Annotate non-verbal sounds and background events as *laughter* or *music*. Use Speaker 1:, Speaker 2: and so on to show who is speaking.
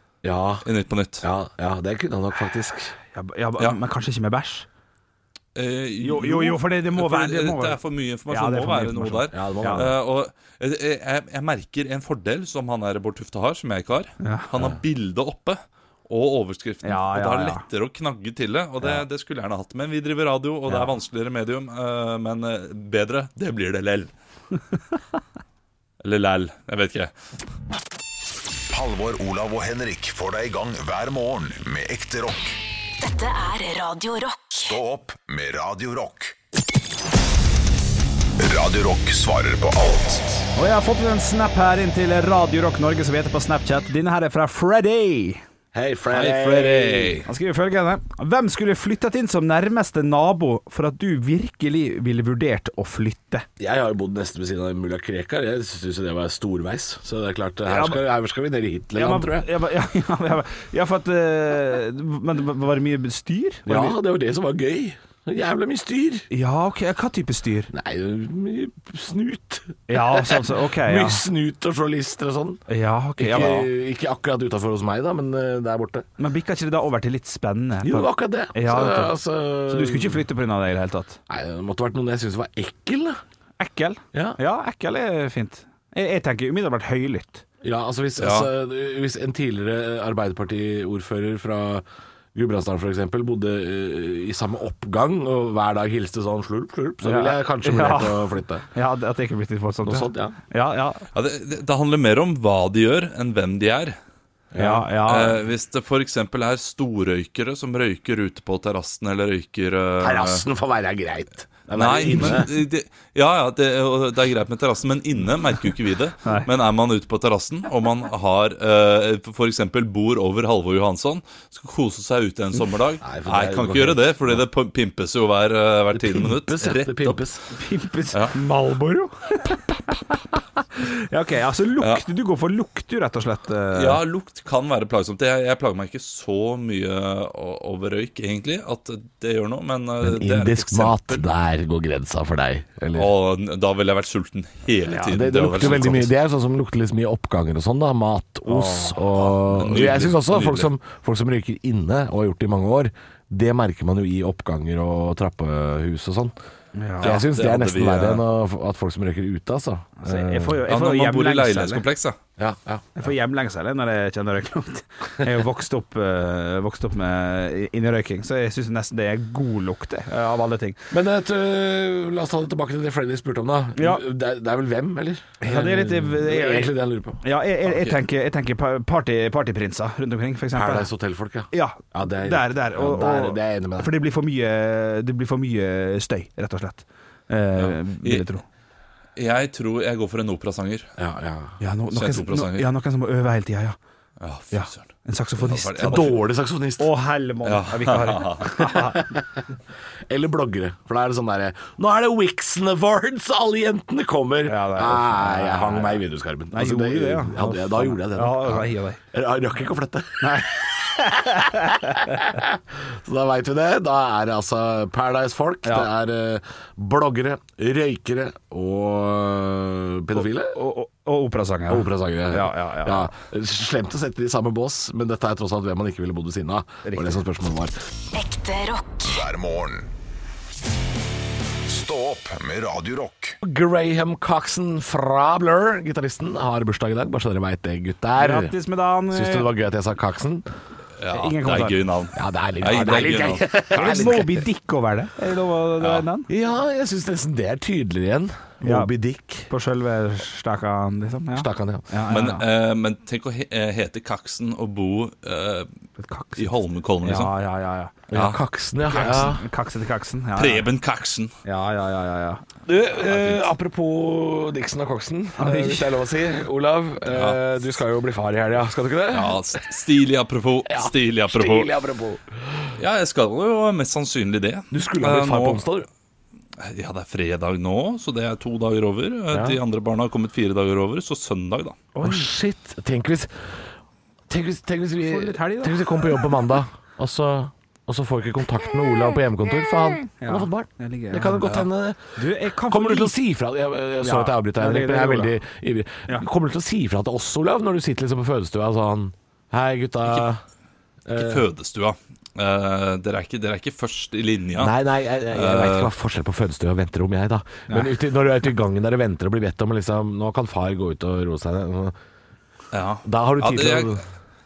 Speaker 1: ja,
Speaker 2: i Nytt på Nytt.
Speaker 1: ja, ja, det kunne han nok faktisk.
Speaker 3: Ja, ja,
Speaker 2: Ja.
Speaker 3: Men kanskje ikke med bæsj?
Speaker 2: Eh,
Speaker 3: Jo, jo, jo, for det, det må
Speaker 2: For
Speaker 3: være Det må
Speaker 2: det
Speaker 3: være
Speaker 2: er for mye
Speaker 3: Ja,
Speaker 2: informasjon.
Speaker 3: det
Speaker 2: det må
Speaker 3: er for mye
Speaker 2: være noe
Speaker 3: informasjon.
Speaker 2: der.
Speaker 1: Ja, det må
Speaker 3: Ja.
Speaker 1: være.
Speaker 2: Eh, og jeg, jeg, jeg merker en fordel som han her Bård Tufte har, som jeg ikke har.
Speaker 3: Ja.
Speaker 2: Han har bildet oppe og overskriften.
Speaker 3: Ja,
Speaker 2: og da er
Speaker 3: ja,
Speaker 2: det
Speaker 3: ja.
Speaker 2: lettere å knagge til det. Og det, det skulle jeg gjerne hatt. Men vi driver radio, og det er vanskeligere medium. eh, men eh, bedre, det blir det
Speaker 3: *laughs*
Speaker 2: lell. Eller læl. Jeg vet ikke.
Speaker 4: Halvor, Olav og Henrik får deg i gang hver morgen med ekte rock.
Speaker 5: Dette er Radio Rock.
Speaker 4: Stå opp med Radio Rock. Radio Rock svarer på alt.
Speaker 3: Og jeg har fått en snap her inn til Radio Rock Norge, som vi heter på Snapchat. Denne her er fra Freddy.
Speaker 1: Hei, Freddy.
Speaker 3: Han skriver følgende Hvem skulle flyttet inn som nærmeste nabo for at du virkelig ville vurdert å flytte?
Speaker 1: Jeg har jo bodd nesten ved siden av mulla Krekar. Jeg syns det var storveis. Så det er klart, her
Speaker 3: Ja,
Speaker 1: skal, her skal vi ned i Hitlerland,
Speaker 3: men-
Speaker 1: tror jeg.
Speaker 3: ja, men- ja, *laughs* ja, men- ja, men- ja, for at eh, Men det var- var det mye styr? Var
Speaker 1: Ja,
Speaker 3: det mye-
Speaker 1: det var det som var gøy. Jævla mye styr.
Speaker 3: ja, ok, hva type styr?
Speaker 1: Nei, det var mye snut.
Speaker 3: Ja, sånn så, ok ja.
Speaker 1: Mye snut og journalister og sånn.
Speaker 3: Ja, ok, ja,
Speaker 1: Ikke,
Speaker 3: men,
Speaker 1: ikke akkurat utafor hos meg, da, men eh, der borte.
Speaker 3: men bikka ikke det da over til litt spennende?
Speaker 1: Jo, det var akkurat det.
Speaker 3: Ja,
Speaker 1: så,
Speaker 3: ok.
Speaker 1: altså,
Speaker 3: Så du skulle ikke flytte pga. det i det hele tatt?
Speaker 1: Nei, det måtte vært noen jeg syntes var ekkel. da.
Speaker 3: Ekkel?
Speaker 1: Ja.
Speaker 3: Ja, ekkel er fint. Jeg, jeg tenker umiddelbart høylytt.
Speaker 1: Ja, altså hvis, altså, hvis en tidligere Arbeiderparti-ordfører fra Gudbrandsdalen f.eks. bodde eh, i samme oppgang og hver dag hilste sånn slurp, slurp, så
Speaker 3: Ja.
Speaker 1: ville jeg kanskje
Speaker 3: Ja.
Speaker 1: vurdert å flytte.
Speaker 3: Ja, at det ikke er blitt litt voldsomt.
Speaker 1: Noe sånt, ja.
Speaker 3: Ja, ja.
Speaker 2: Ja, det, det, det handler mer om hva de gjør, enn hvem de er.
Speaker 3: ja, ja.
Speaker 2: Eh, hvis det f.eks. er storrøykere som røyker ute på terrassen, eller røyker eh,
Speaker 1: Terrassen får være greit. Det er verre
Speaker 2: Nei,
Speaker 1: inne.
Speaker 2: men det, Ja, ja, det, og det er greit med terrassen, men inne merker jo ikke
Speaker 1: *laughs*
Speaker 2: vi det.
Speaker 3: Nei.
Speaker 2: Men er man ute på terrassen, og man har eh, for eksempel bor over Halvor Johansson, skal kose seg ute en sommerdag Nei,
Speaker 1: *laughs* Nei, for det er jo
Speaker 2: kan
Speaker 1: bare-
Speaker 2: ikke gjøre det, fordi det p- pimpes jo hver, eh, hvert tiende minutt.
Speaker 1: Pimpes, ja, det
Speaker 2: Rett opp.
Speaker 1: pimpes.
Speaker 3: Pimpes
Speaker 2: Ja.
Speaker 3: Malboro? ja, ok, altså lukt Du går for lukt, du, rett og slett. eh.
Speaker 2: Ja, lukt kan være plagsomt. Jeg, jeg plager meg ikke så mye o- over røyk, egentlig, at det gjør noe, men, eh, det er et
Speaker 1: Indisk
Speaker 2: eksempel.
Speaker 1: mat, der går grensa for deg. Eller?
Speaker 2: Og da ville jeg vært sulten hele
Speaker 1: Ja,
Speaker 2: tiden.
Speaker 1: det, det
Speaker 2: hadde vært
Speaker 1: lukter veldig
Speaker 2: slitsomt.
Speaker 1: mye Det er sånn som lukter liksom mye oppganger og sånn da Mat, os og
Speaker 2: nydelig,
Speaker 1: Jeg synes også folk
Speaker 2: nydelig.
Speaker 1: som, folk som røyker inne Og har gjort det i mange år Det merker man jo i oppganger og trappehus og sånn Så Jeg
Speaker 2: det
Speaker 1: synes det, er
Speaker 2: hadde
Speaker 1: nesten
Speaker 2: vi,
Speaker 1: verre enn
Speaker 2: eh,
Speaker 1: å- at folk som røyker ute altså.
Speaker 3: Altså, jeg får jo,
Speaker 2: Ja,
Speaker 3: jeg får
Speaker 2: når
Speaker 3: jo
Speaker 2: man bor i
Speaker 3: hjemlengsel.
Speaker 2: leilighetskompleks, ja.
Speaker 1: Ja, ja
Speaker 3: Jeg får hjemlengsel jeg, når jeg kjenner røyklukt. Jeg er jo vokst opp, eh, vokst opp med innerøyking, så jeg syns nesten det er god lukt, jeg, av alle ting.
Speaker 1: Men eh, t- la oss ta det tilbake til det Freddy spurte om da
Speaker 3: Ja.
Speaker 1: det, er, det er vel hvem, eller?
Speaker 3: Ja, det er litt-
Speaker 1: Det er egentlig det jeg lurer på
Speaker 3: Ja, jeg, jeg, jeg tenker, jeg tenker pa- party, partyprinser rundt omkring, for eksempel.
Speaker 1: Paradise Hotel-folk, ja
Speaker 3: Ja,
Speaker 1: sånn? Ja, det er-
Speaker 3: der, der. Og,
Speaker 1: Ja, der-
Speaker 3: og-
Speaker 1: det er jeg enig med deg.
Speaker 3: For det blir for mye, det blir for mye støy, rett og slett. Eh, vil jeg tro.
Speaker 2: Jeg tror jeg går for en operasanger.
Speaker 1: Ja, ja
Speaker 3: Ja, no,
Speaker 2: Så
Speaker 3: noen,
Speaker 2: jeg er
Speaker 3: som-
Speaker 2: to prosent.
Speaker 3: no, ja, noen som må øve hele tida, ja. Ja, en saksofonist.
Speaker 1: En dårlig saksofonist.
Speaker 3: Å, hellemann. Ja, vi kan ha det.
Speaker 1: *laughs* Eller bloggere. For da er det sånn derre Nå er det Wixon Awards, alle jentene kommer! Nei, jeg hang meg i vinduskarmen.
Speaker 3: Nei,
Speaker 1: Altså,
Speaker 3: gjorde du det, ja?
Speaker 1: hadde jeg- Da gjorde jeg det. da.
Speaker 3: Ja, nei, ja, nei.
Speaker 1: Jeg rakk ikke å flytte. *laughs* Så da veit vi det. Da er det altså Paradise-folk. Det er eh, bloggere, røykere og eh, pedofile.
Speaker 3: Og, og, og operasangere.
Speaker 1: Og operasangere.
Speaker 3: Ja, ja, ja.
Speaker 1: Ja, Slemt å sette de i samme bås, men dette er tross alt hvem man ikke ville bodd ved siden av. Var det som spørsmålet var.
Speaker 5: Ekte rock.
Speaker 4: hver morgen. Stå opp med Radio Rock.
Speaker 1: Graham Coxon fra Blur, gitaristen, har bursdag i dag. Bare så dere veit det, gutter.
Speaker 3: Grattis med dagen. eh,
Speaker 1: Syns du det var gøy at jeg sa Coxon?
Speaker 2: Ja, det
Speaker 3: Ingen
Speaker 2: er
Speaker 3: kommentar.
Speaker 2: gøy navn.
Speaker 1: Ja, det er litt,
Speaker 2: Nei,
Speaker 1: det er litt
Speaker 2: det er
Speaker 1: gøy.
Speaker 2: gøy,
Speaker 1: *laughs* Det er
Speaker 3: Er det
Speaker 1: litt gøy.
Speaker 3: Moby Dick over det? Er det lov å dra inn den?
Speaker 1: Ja, jeg syns nesten det er tydeligere igjen.
Speaker 3: Ja.
Speaker 1: Moby Dick.
Speaker 3: På sjølve stakan, liksom? Ja.
Speaker 1: Stakk han, ja.
Speaker 3: Ja, ja,
Speaker 2: Men,
Speaker 3: ja.
Speaker 2: eh, men tenk å he eh, hete Kaksen og bo eh,
Speaker 3: Et kaks.
Speaker 2: i Holmenkollen,
Speaker 3: Ja,
Speaker 2: liksom.
Speaker 3: ja, ja. ja.
Speaker 1: Ja, Kaksen, ja. ja.
Speaker 3: Kaksen. Kakse til kaksen. Ja, ja.
Speaker 2: Preben Kaksen.
Speaker 3: ja, ja, ja, ja, ja.
Speaker 1: Du, eh, apropos Dixon og Coxen, eh, hvis det er lov å si. Olav, eh, du skal jo bli far i helga, skal du ikke det?
Speaker 2: Ja, s- stilig apropos. Stilig apropos.
Speaker 1: Stilig, apropos.
Speaker 2: Ja, jeg skal jo mest sannsynlig det.
Speaker 1: Du skulle ha
Speaker 2: Eh,
Speaker 1: blitt far på
Speaker 2: nå-
Speaker 1: onsdag, du.
Speaker 2: Ja, det er fredag nå, så det er to dager over. Eh, De andre barna har kommet fire dager over, så søndag, da.
Speaker 1: Å, shit. Tenk hvis Tenk hvis, tenk hvis vi
Speaker 3: Får litt helg, da.
Speaker 1: Tenk hvis vi kommer på jobb på mandag, og så, og så får vi ikke kontakt med Olav på hjemmekontor, for han, han har fått barn.
Speaker 3: Det ligger-
Speaker 1: Det kan jo godt hende
Speaker 3: Du, jeg kan
Speaker 1: Kommer du til å
Speaker 3: si
Speaker 1: si fra Jeg, jeg så
Speaker 3: Ja.
Speaker 1: at jeg avbryter
Speaker 3: Ja,
Speaker 1: deg,
Speaker 3: det-
Speaker 1: Henrik, men jeg er
Speaker 3: det
Speaker 1: veldig
Speaker 3: gjorde
Speaker 1: ivrig.
Speaker 3: Ja.
Speaker 1: Kommer du til å si fra til oss, Olav, når du sitter liksom på fødestua sånn Hei, gutta.
Speaker 2: Ikke fødestua. Eh, dere, er ikke, dere er ikke først i linja.
Speaker 1: Nei, nei, jeg, jeg, jeg veit ikke hva forskjell på fødestue og venterom jeg, da. Men ute, når du er ute i gangen der og venter og blir bedt om liksom Nå kan far gå ut og roe seg ned.
Speaker 2: Ja.
Speaker 1: Da har du
Speaker 2: Ja,
Speaker 1: tid
Speaker 2: det-
Speaker 1: til å
Speaker 2: jeg,